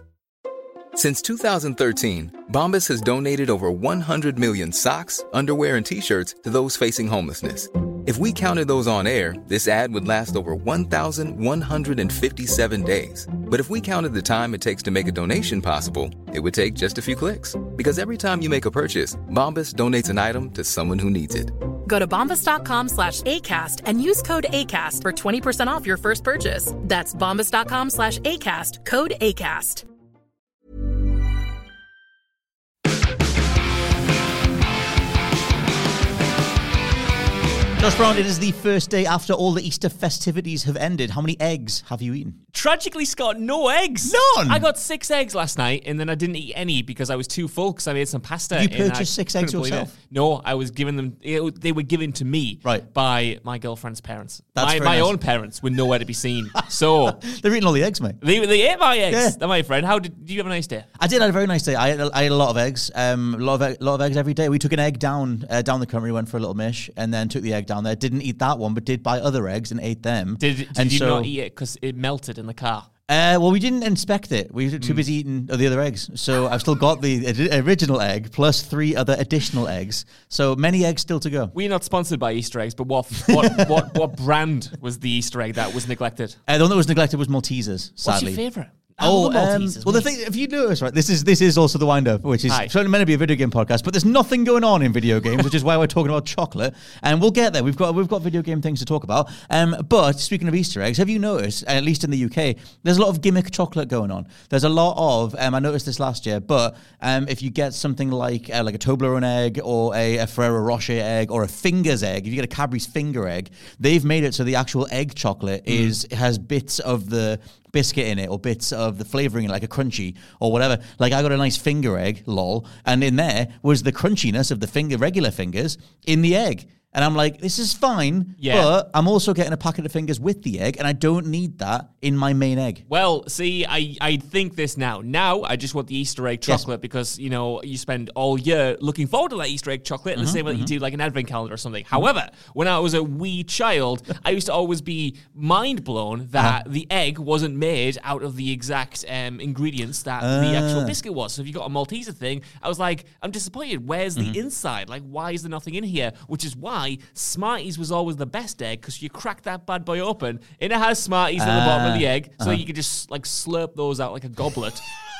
Since 2013, Bombas has donated over 100 million socks, underwear, and t shirts to those facing homelessness. If we counted those on air, this ad would last over 1,157 days. But if we counted the time it takes to make a donation possible, it would take just a few clicks. Because every time you make a purchase, Bombas donates an item to someone who needs it. Go to bombas.com slash ACAST and use code ACAST for 20% off your first purchase. That's bombas.com slash ACAST, code ACAST. Josh Brown, it is the first day after all the Easter festivities have ended. How many eggs have you eaten? Tragically, Scott, no eggs. None? I got six eggs last night, and then I didn't eat any because I was too full because I made some pasta. You purchased six eggs yourself? No, I was giving them. it- they were given to me Right. by my girlfriend's parents. That's my my nice. own parents were nowhere to be seen. So They're eating all the eggs, mate. they, they ate my eggs. Yeah. They're my friend. How did, did you have a nice day? I did. I had a very nice day. I ate, a- I ate a lot of eggs. Um, a lot of lot of eggs every day. We took an egg down uh, down the country, went for a little mish, and then took the egg down there. Didn't eat that one, but did buy other eggs and ate them. Did, did and you so, not eat it because it melted in the car? Uh, well, we didn't inspect it. We were too busy eating the other eggs. So I've still got the ori- original egg plus three other additional eggs. So many eggs still to go. We're not sponsored by Easter eggs, but what what what, what brand was the Easter egg that was neglected? Uh, the one that was neglected was Maltesers. What's Sadly. your favourite? Oh, the um, well, the thing, if you notice, right, this is this is also the wind up, which is Hi. certainly meant to be a video game podcast, but there's nothing going on in video games, which is why we're talking about chocolate, and we'll get there. We've got we've got video game things to talk about. Um, but speaking of Easter eggs, have you noticed, at least in the UK, there's a lot of gimmick chocolate going on. There's a lot of, um, I noticed this last year, but um, if you get something like uh, like a Toblerone egg or a, a Ferrero Rocher egg or a Fingers egg, if you get a Cadbury's finger egg, they've made it so the actual egg chocolate is has bits of the biscuit in it or bits of the flavoring like a crunchy or whatever. Like I got a nice finger egg, lol, and in there was the crunchiness of the finger regular fingers in the egg. And I'm like, this is fine, Yeah. but I'm also getting a packet of fingers with the egg, and I don't need that in my main egg. Well, see, I, I think this now. Now I just want the Easter egg Yes. chocolate because you know you spend all year looking forward to that Easter egg chocolate in the Mm-hmm, same way that you do like an advent calendar or something. However, when I was a wee child, I used to always be mind blown that Uh-huh. the egg wasn't made out of the exact um, ingredients that the actual Ah. biscuit was. So if you got a Malteser thing, I was like, I'm disappointed. Where's Mm-hmm. the inside? Like, why is there nothing in here? Which is why Smarties was always the best egg because you crack that bad boy open and it has Smarties at the bottom of the Ah. egg, so you could just like slurp those out like a goblet